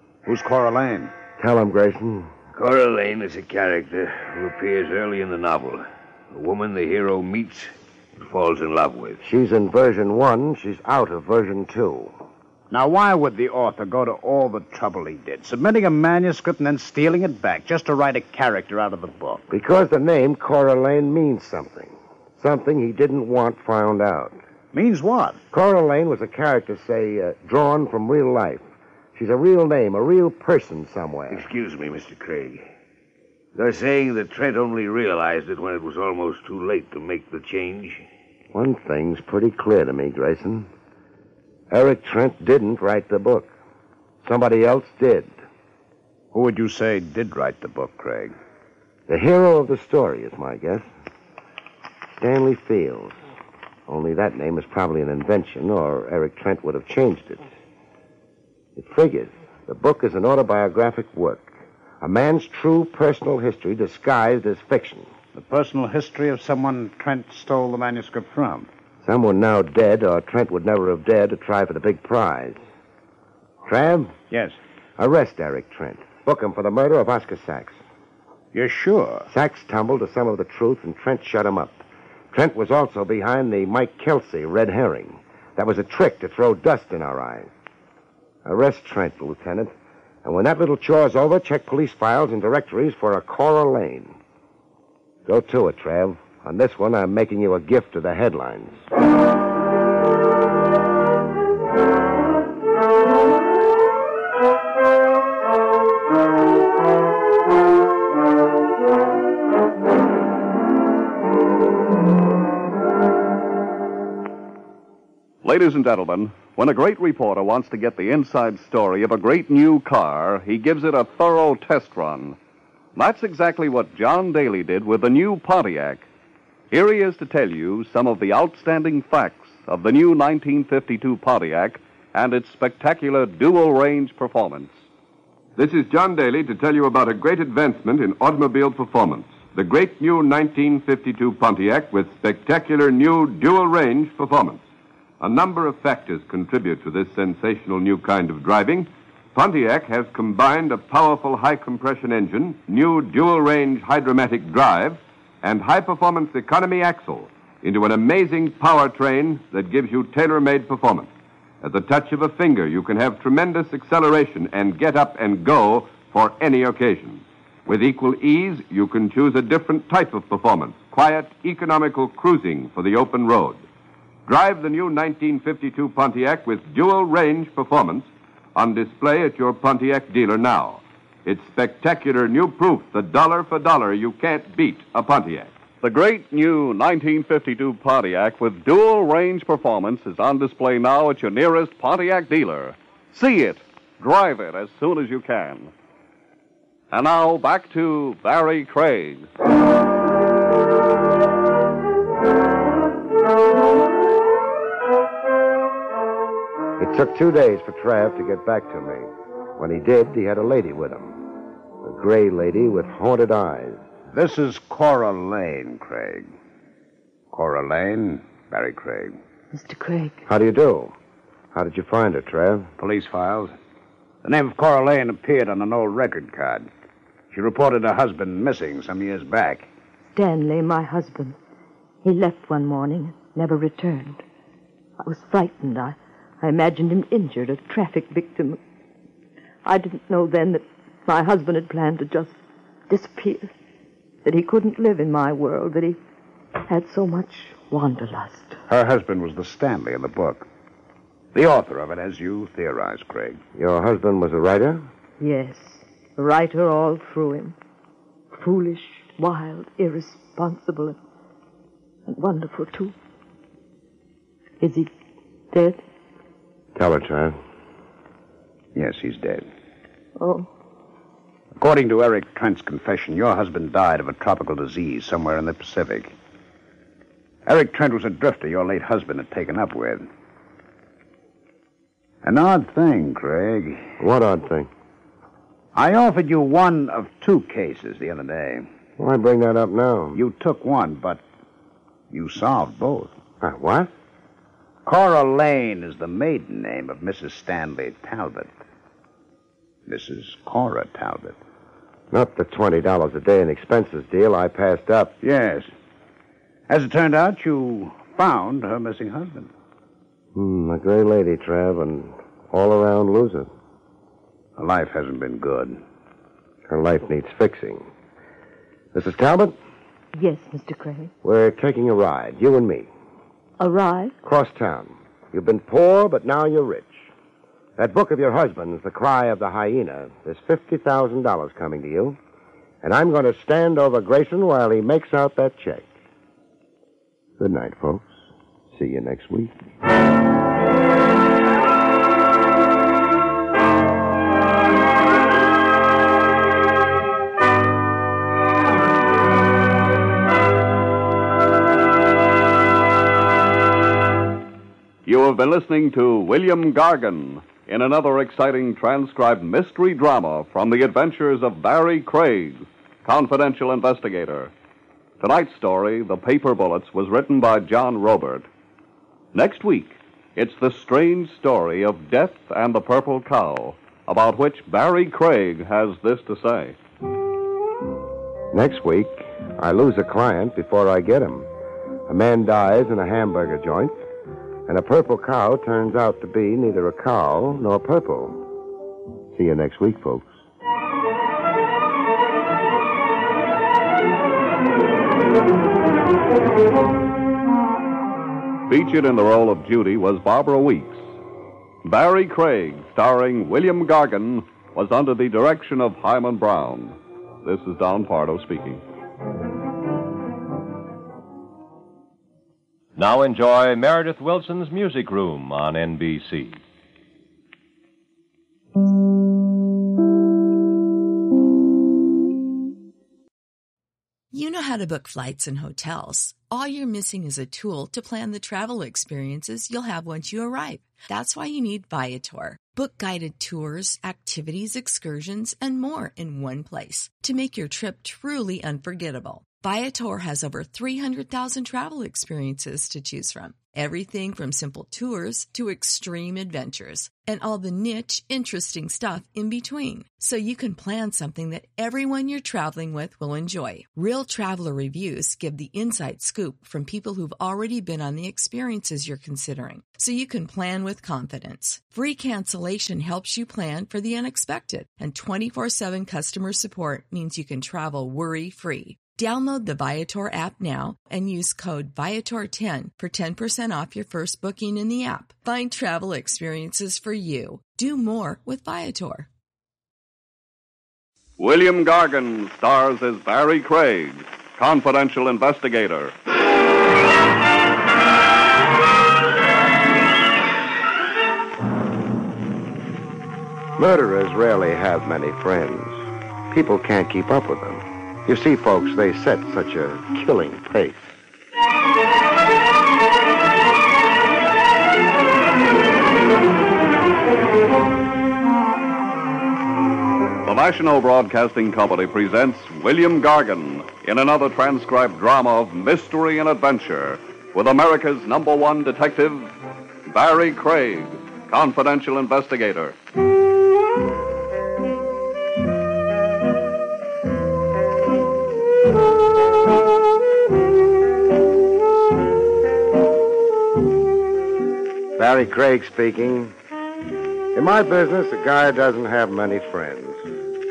Who's Cora Lane? Tell him, Grayson. Cora Lane is a character who appears early in the novel. A woman the hero meets and falls in love with. She's in version one, she's out of version two. Now, why would the author go to all the trouble he did, submitting a manuscript and then stealing it back just to write a character out of the book? Because the name Cora Lane means something. Something he didn't want found out. Means what? Cora Lane was a character, say, uh, drawn from real life. She's a real name, a real person somewhere. Excuse me, Mr. Craig. You're saying that Trent only realized it when it was almost too late to make the change? One thing's pretty clear to me, Grayson. Eric Trent didn't write the book. Somebody else did. Who would you say did write the book, Craig? The hero of the story is my guess. Stanley Fields. Only that name is probably an invention, or Eric Trent would have changed it. It figures. The book is an autobiographic work, a man's true personal history disguised as fiction. The personal history of someone Trent stole the manuscript from. Someone now dead, or Trent would never have dared to try for the big prize. Trav, Yes. arrest Eric Trent. Book him for the murder of Oscar Sachs. You're sure? Sachs tumbled to some of the truth, and Trent shut him up. Trent was also behind the Mike Kelsey red herring. That was a trick to throw dust in our eyes. Arrest Trent, Lieutenant. And when that little chore's over, check police files and directories for a Cora Lane. Go to it, Trav. On this one, I'm making you a gift to the headlines. Ladies and gentlemen, when a great reporter wants to get the inside story of a great new car, he gives it a thorough test run. That's exactly what John Daly did with the new Pontiac. Here he is to tell you some of the outstanding facts of the new 1952 Pontiac and its spectacular dual range performance. This is John Daly to tell you about a great advancement in automobile performance. The great new 1952 Pontiac with spectacular new dual range performance. A number of factors contribute to this sensational new kind of driving. Pontiac has combined a powerful high compression engine, new dual range hydromatic drive, and high performance economy axle into an amazing powertrain that gives you tailor made performance. At the touch of a finger, you can have tremendous acceleration and get up and go for any occasion. With equal ease, you can choose a different type of performance quiet, economical cruising for the open road. Drive the new 1952 Pontiac with dual range performance on display at your Pontiac dealer now. It's spectacular new proof that dollar for dollar you can't beat a Pontiac. The great new 1952 Pontiac with dual range performance is on display now at your nearest Pontiac dealer. See it, drive it as soon as you can. And now back to Barry Craig. It took two days for Trav to get back to me. When he did, he had a lady with him. A gray lady with haunted eyes. This is Cora Lane, Craig. Cora Lane, Barry Craig. Mr. Craig. How do you do? How did you find her, Trav? Police files. The name of Cora Lane appeared on an old record card. She reported her husband missing some years back. Stanley, my husband. He left one morning and never returned. I was frightened. I, I imagined him injured, a traffic victim. I didn't know then that my husband had planned to just disappear, that he couldn't live in my world, that he had so much wanderlust. Her husband was the Stanley in the book. The author of it, as you theorize, Craig. Your husband was a writer? Yes, a writer all through him. Foolish, wild, irresponsible, and, and wonderful, too. Is he dead? Tell her, Trav. Yes, he's dead. Oh, According to Eric Trent's confession, your husband died of a tropical disease somewhere in the Pacific. Eric Trent was a drifter your late husband had taken up with. An odd thing, Craig. What odd thing? I offered you one of two cases the other day. Why bring that up now? You took one, but you solved both. Uh, what? Cora Lane is the maiden name of Mrs. Stanley Talbot. Mrs. Cora Talbot. Not the $20 a day in expenses deal I passed up. Yes. As it turned out, you found her missing husband. Hmm, a gray lady, Trav, and all around loser. Her life hasn't been good. Her life needs fixing. Mrs. Talbot, yes, Mr. Craig. we're taking a ride, you and me. Arrived? Cross town. You've been poor, but now you're rich. That book of your husband's, The Cry of the Hyena, there's $50,000 coming to you. And I'm going to stand over Grayson while he makes out that check. Good night, folks. See you next week. You have been listening to William Gargan in another exciting transcribed mystery drama from the adventures of Barry Craig, confidential investigator. Tonight's story, The Paper Bullets, was written by John Robert. Next week, it's the strange story of Death and the Purple Cow, about which Barry Craig has this to say. Next week, I lose a client before I get him. A man dies in a hamburger joint, and a purple cow turns out to be neither a cow nor purple. See you next week, folks. Featured in the role of Judy was Barbara Weeks. Barry Craig, starring William Gargan, was under the direction of Hyman Brown. This is Don Pardo speaking. Now enjoy Meredith Wilson's Music Room on NBC. You know how to book flights and hotels. All you're missing is a tool to plan the travel experiences you'll have once you arrive. That's why you need Viator. Book guided tours, activities, excursions, and more in one place to make your trip truly unforgettable. Viator has over 300,000 travel experiences to choose from. Everything from simple tours to extreme adventures and all the niche, interesting stuff in between. So you can plan something that everyone you're traveling with will enjoy. Real traveler reviews give the inside scoop from people who've already been on the experiences you're considering, so you can plan with confidence. Free cancellation helps you plan for the unexpected, and 24 7 customer support means you can travel worry free. Download the Viator app now and use code Viator10 for 10% off your first booking in the app. Find travel experiences for you. Do more with Viator. William Gargan stars as Barry Craig, confidential investigator. Murderers rarely have many friends. People can't keep up with them. You see, folks, they set such a killing pace. The National Broadcasting Company presents William Gargan in another transcribed drama of mystery and adventure with America's number one detective, Barry Craig, confidential investigator. Barry Craig speaking. In my business, a guy doesn't have many friends.